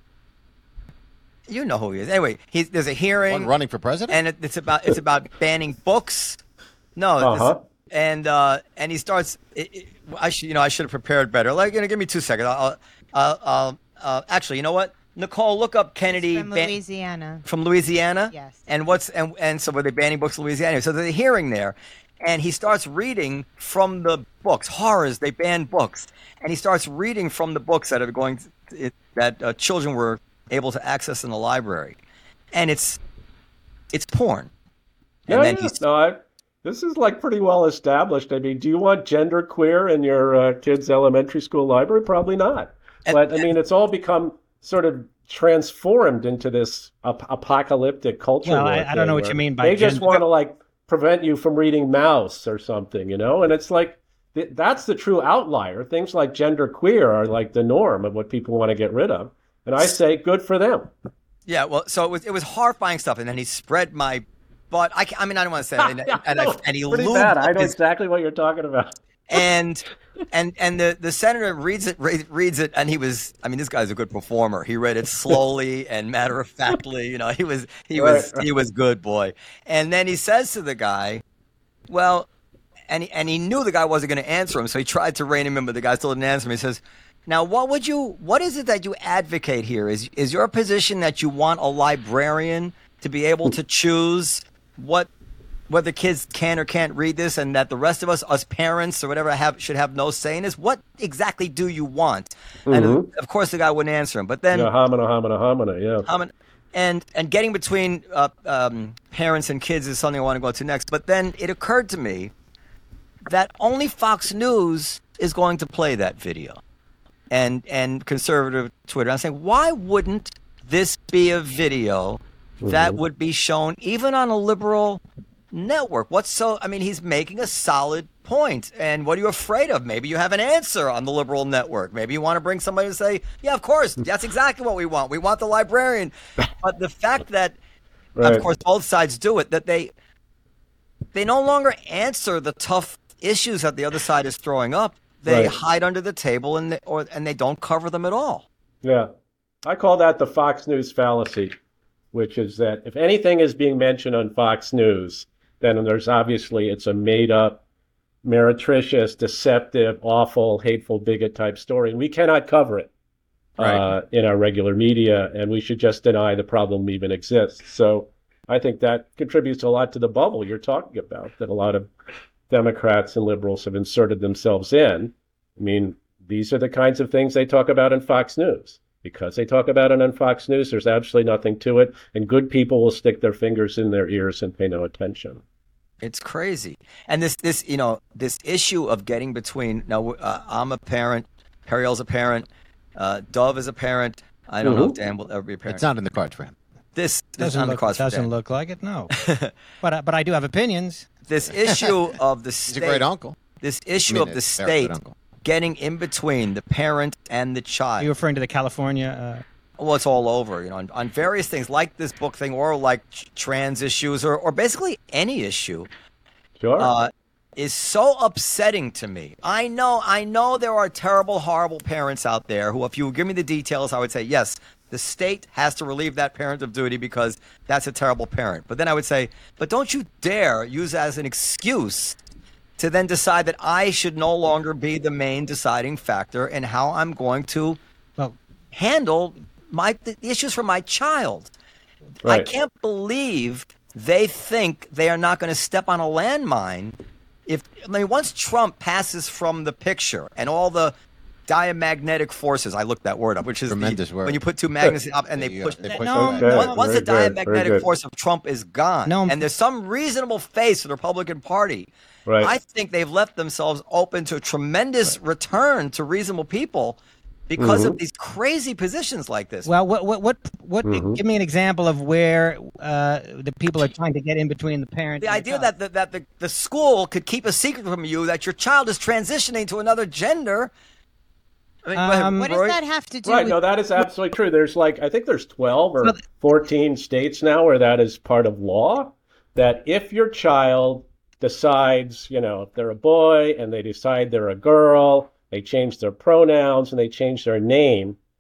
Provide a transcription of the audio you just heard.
You know who he is. Anyway, he's, there's a hearing, One running for president? and it, it's about it's about banning books. No, Uh-huh. and uh, and he starts. It, it, I should you know I should have prepared better. Like, you know, give me two seconds. I'll, I'll, I'll uh, actually, you know what, Nicole, look up Kennedy From ban- Louisiana. from Louisiana. Yes. And what's and and so were they banning books in Louisiana? So there's a hearing there, and he starts reading from the books. Horrors, they ban books, and he starts reading from the books that are going to, it, that uh, children were able to access in the library, and it's it's porn. And Yeah, then yeah. he's no, I, this is like pretty well established. I mean, do you want gender queer in your uh, kids' elementary school library? Probably not. And- but I mean, it's all become sort of transformed into this ap- apocalyptic culture. Well, war I- I don't know what you mean by They just want to like prevent you from reading Mouse or something, you know. And it's like th- that's the true outlier. Things like gender queer are like the norm of what people want to get rid of. And I say, good for them. yeah. Well, so it was it was horrifying stuff, and then he spread my butt. I, I mean, I don't want to say, and, and, I, and he Pretty bad. I know his exactly what you're talking about. And and and the the senator reads it reads it and he was I mean this guy's a good performer. He read it slowly and matter of factly. You know he was he was he was good boy. And then he says to the guy, well, and he, and he knew the guy wasn't going to answer him, so he tried to rein him in, but the guy still didn't answer him. He says. Now, what would you? What is it that you advocate here? Is is your position that you want a librarian to be able to choose what whether kids can or can't read this and that the rest of us us parents or whatever have should have no say in this what exactly do you want and of course the guy wouldn't answer him but then Yeah, homina, homina, homina. Yeah. um, and and getting between uh, um, parents and kids is something I want to go to next. But then it occurred to me that only Fox News is going to play that video, and and conservative Twitter. I'm saying, why wouldn't this be a video that would be shown even on a liberal network? What's so? I mean, he's making a solid point. And what are you afraid of? Maybe you have an answer on the liberal network. Maybe you want to bring somebody to say, yeah, of course, that's exactly what we want. We want the librarian. But the fact that, Right. of course, both sides do it, that they they no longer answer the tough issues that the other side is throwing up. They Right. hide under the table and they, or and they don't cover them at all. Yeah. I call that the Fox News fallacy, which is that if anything is being mentioned on Fox News, then there's obviously it's a made up, meretricious, deceptive, awful, hateful, bigot type story. And we cannot cover it Right. uh, in our regular media, and we should just deny the problem even exists. So I think that contributes a lot to the bubble you're talking about that a lot of Democrats and liberals have inserted themselves in. I mean, these are the kinds of things they talk about on Fox News. Because they talk about it on Fox News, there's absolutely nothing to it, and good people will stick their fingers in their ears and pay no attention. It's crazy. And this, this, you know, this issue of getting between. Now, uh, I'm a parent. Periel's a parent. Uh, Dove is a parent. I don't know if Dan will ever be a parent. It's not in the cards for him. this this Doesn't on the look, doesn't Dan. look like it. No, but I- but I do have opinions. This issue of the state. He's state. a great uncle. This I issue mean, of the state getting in between the parent and the child. Are you referring to the California? Well, it's all over, you know, on, on various things like this book thing or like trans issues or, or basically any issue. Sure. Uh, is so upsetting to me. I know, I know there are terrible, horrible parents out there who, if you would give me the details, I would say, yes, the state has to relieve that parent of duty because that's a terrible parent. But then I would say, but don't you dare use it as an excuse to then decide that I should no longer be the main deciding factor in how I'm going to Well, handle my the issues for my child. I can't believe they think they are not going to step on a landmine. If I mean, once Trump passes from the picture and all the diamagnetic forces, I looked that word up, which is the- Tremendous word. when you put two magnets up and they There push. They No, push no. Okay. Once, once Very the good, very diamagnetic force of Trump is gone, No. and there's some reasonable face of the Republican Party, Right. I think they've left themselves open to a tremendous return to reasonable people because Mm-hmm. of these crazy positions like this. well, what what what what? Mm-hmm. Give me an example of where uh, the people are trying to get in between the parent. the and idea child. that the, that the, the school could keep a secret from you that your child is transitioning to another gender. I mean, Um, What does that have to do Right. with No, that is absolutely true. There's like I think there's 12 or 14 states now where that is part of law. That if your child decides, you know, if they're a boy and they decide they're a girl, they change their pronouns and they change their name,